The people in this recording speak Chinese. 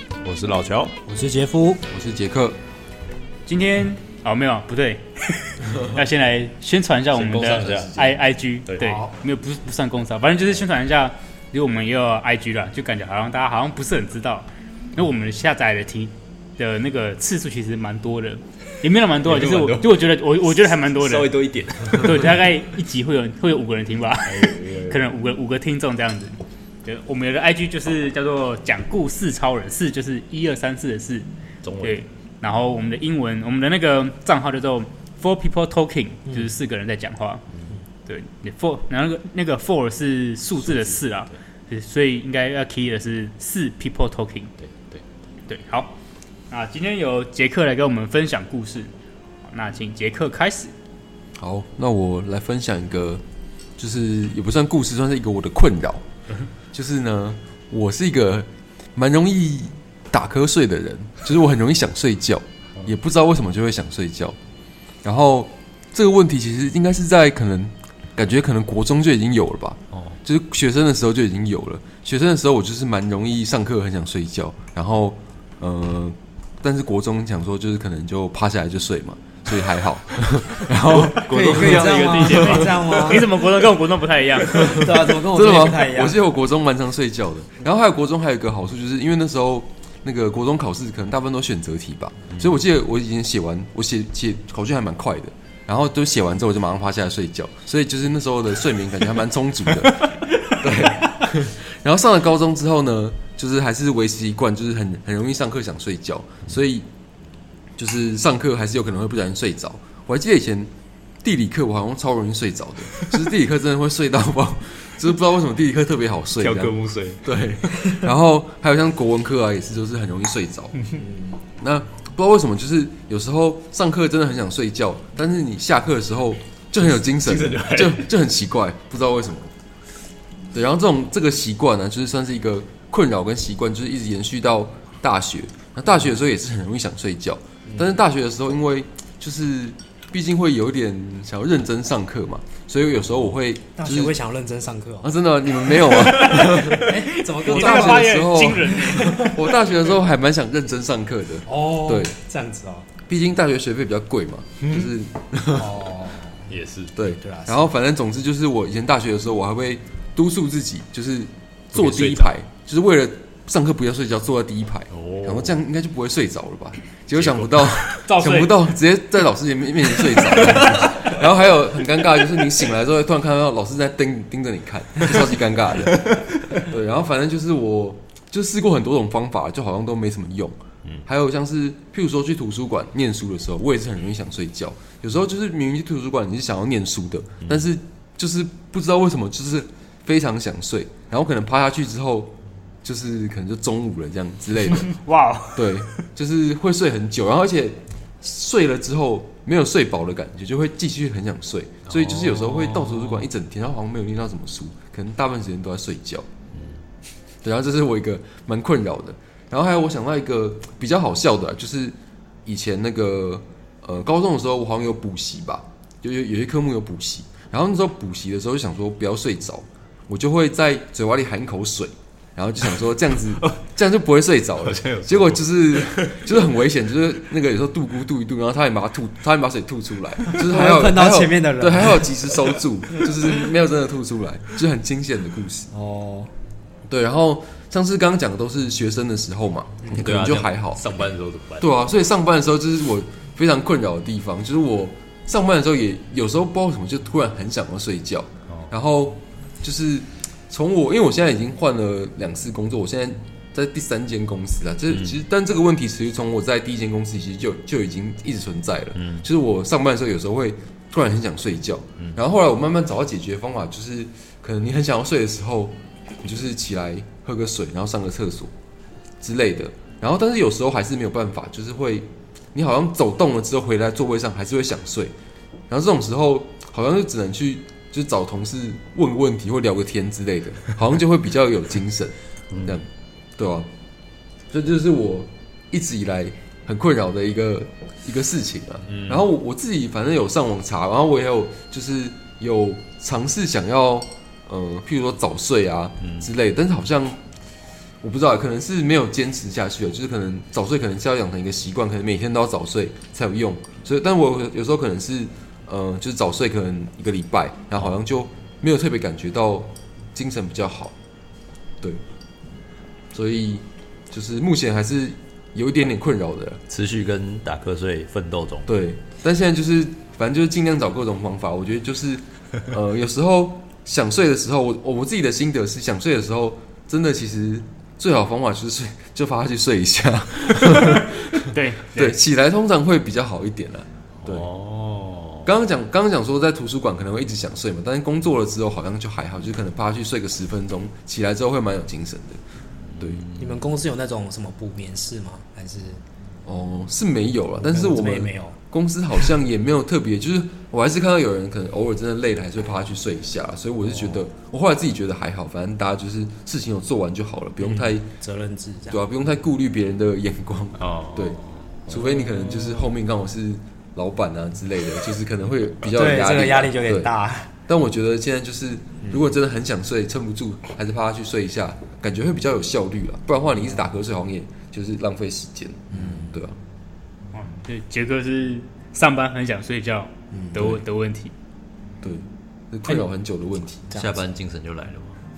我是老乔，我是杰夫，我是杰克，今天哦，没有，不对， 要先来宣传一下我们先工商一的下 I I G，对对好，没有不是不算公司啊，反正就是宣传一下，因为我们也有 I G 了，就感觉好像大家好像不是很知道，那我们下载的题的那个次数其实蛮多的，也没有蛮多的，也就没是有蛮我多就我觉得我我觉得还蛮多的稍，微多一 点。 对，大概一集会有会有五个人听吧，可能五个五个听众这样子。对，我们有的 IG 就是叫做讲故事超人，四就是一二三四的四，中文对。然后我们的英文，我们的那个账号叫做 Four People Talking，就是四个人在讲话。对你，four，然后那个那个 four 是数字的四啊，对所以应该要 key 的是四 people talking。对对，对，好，那今天由杰克来跟我们分享故事，好那请杰克开始。好，那我来分享一个，就是也不算故事，算是一个我的困扰。就是呢，我是一个蛮容易打瞌睡的人，就是我很容易想睡觉，也不知道为什么就会想睡觉。然后这个问题其实应该是在可能感觉可能国中就已经有了吧，哦就是学生的时候就已经有了。学生的时候我就是蛮容易上课很想睡觉，然后呃，但是国中想说就是可能就趴下来就睡嘛，所以还好。然后可以可以这样吗？可以这样 吗你？怎么国中跟我国中不太一样？对啊，怎么跟我真的这边吗不太一？样我记？得我国中蛮常睡觉的。然后还有国中还有一个好处，就是因为那时候那个国中考试可能大部分都选择题吧，嗯所以我记得我以前写完，我写写考卷还蛮快的。然后都写完之后，我就马上趴下来睡觉，所以就是那时候的睡眠感觉还蛮充足的。 对。然后上了高中之后呢，就是还是维持一贯，就是很很容易上课想睡觉，所以就是上课还是有可能会不小心睡着。我还记得以前地理课我好像超容易睡着的，就是地理课真的会睡到爆，就是不知道为什么地理课特别好睡。跳这样科目睡， 对，然后还有像国文课啊，也是就是很容易睡着。那不知道为什么，就是有时候上课真的很想睡觉，但是你下课的时候就很有精神，就就很奇怪，不知道为什么。对，然后这种这个习惯呢，就是算是一个困扰跟习惯，就是一直延续到大学。那大学的时候也是很容易想睡觉，但是大学的时候因为就是毕竟会有一点想要认真上课嘛，所以有时候我会大就学是会想要认真上课啊，哦？真的你们没有吗？ 哎，怎么我跟我你这大个学发的言时候很惊人。我大学的时候还蛮想认真上课的，哦，对，这样子哦，毕竟大学学费比较贵嘛，就是哦，也是对对啊然后反正总之就是我以前大学的时候，我还会督促自己，就是坐第一不可以排，就是为了上课不要睡觉，坐在第一排。哦然后这样应该就不会睡着了吧？结果想不到，照睡想不到直接在老师前面面前睡着。 然后还有很尴尬，就是你醒来之后突然看到老师在盯盯着你看，就超级尴尬的。 对，然后反正就是我就试过很多种方法，就好像都没什么用。还有像是，譬如说去图书馆念书的时候，我也是很容易想睡觉。有时候就是明明去图书馆你是想要念书的，但是就是不知道为什么就是非常想睡，然后可能趴下去之后，就是可能就中午了这样之类的。 哇哦，对，就是会睡很久，然后而且睡了之后没有睡饱的感觉，就会继续很想睡，所以就是有时候会到图书馆一整天，然后好像没有念到什么书，可能大部分时间都在睡觉。对，然后这是我一个蛮困扰的。然后还有我想到一个比较好笑的啊、就是以前那个呃高中的时候，我好像有补习吧，就有有些科目有补习，然后那时候补习的时候就想说不要睡着，我就会在嘴巴里含一口水。然后就想说 这样子，这样就不会睡着了像有。结果就是就是很危险，就是那个有时候度咕度一度，然后他也把它吐，他也把水吐出来，就是还 有我会碰到还有前面的人对，还有及时收住，就是没有真的吐出来，就是很惊险的故事。哦，对，然后上次刚刚讲的都是学生的时候嘛，你可对啊能就这样还好。上班的时候怎么办？对啊，所以上班的时候就是我非常困扰的地方，就是我上班的时候也有时候不知道为什么就突然很想要睡觉，然后就是从我因为我现在已经换了两次工作，我现在在第三间公司啊，这其实但这个问题其实从我在第一间公司其实就就已经一直存在了，嗯，就是我上班的时候有时候会突然很想睡觉，然后后来我慢慢找到解决方法，就是可能你很想要睡的时候，你就是起来喝个水，然后上个厕所，之类的。然后，但是有时候还是没有办法，就是会，你好像走动了之后回来座位上还是会想睡，然后这种时候好像就只能去就找同事问个问题或聊个天之类的，好像就会比较有精神，这样，对吧、啊？这就是我一直以来很困扰的一个一个事情啊。然后我我自己反正有上网查，然后我也有就是有尝试想要呃，譬如说早睡啊之类的，但是好像我不知道，可能是没有坚持下去了，就是可能早睡可能是要养成一个习惯，可能每天都要早睡才有用。所以，但我有有时候可能是，呃，就是早睡可能一个礼拜，然后好像就没有特别感觉到精神比较好，对，所以就是目前还是有一点点困扰的，持续跟打瞌睡奋斗中。对。但现在就是反正就是尽量找各种方法，我觉得就是，呃，有时候想睡的时候，我我我自己的心得是，想睡的时候，真的其实最好的方法就是睡，就发他去睡一下。对对，起来通常会比较好一点啦。对哦，刚刚讲，刚刚讲说在图书馆可能会一直想睡嘛，但是工作了之后好像就还好，就是可能趴下去睡个十分钟，起来之后会蛮有精神的。对，你们公司有那种什么补眠室吗？还是？哦，是没有了，但是我这边也们没有。公司好像也没有特别，就是我还是看到有人可能偶尔真的累了，还是会趴下去睡一下，所以我是觉哦得，我后来自己觉得还好，反正大家就是事情有做完就好了，不用太、责任制这对样。啊，不用太顾虑别人的眼光。哦，对，除非你可能就是后面刚好是老板啊之类的，就是可能会比较有对，压力，这个压力就有点对。大。但我觉得现在就是，如果真的很想睡，撑不住，还是趴下去睡一下，感觉会比较有效率啊了。不然的话，你一直打瞌睡，好像也就是浪费时间。嗯，对啊，哇对，杰克是上班很想睡觉嗯的问的问题，对，这哎困扰很久的问题。这样子下班精神就来了嘛。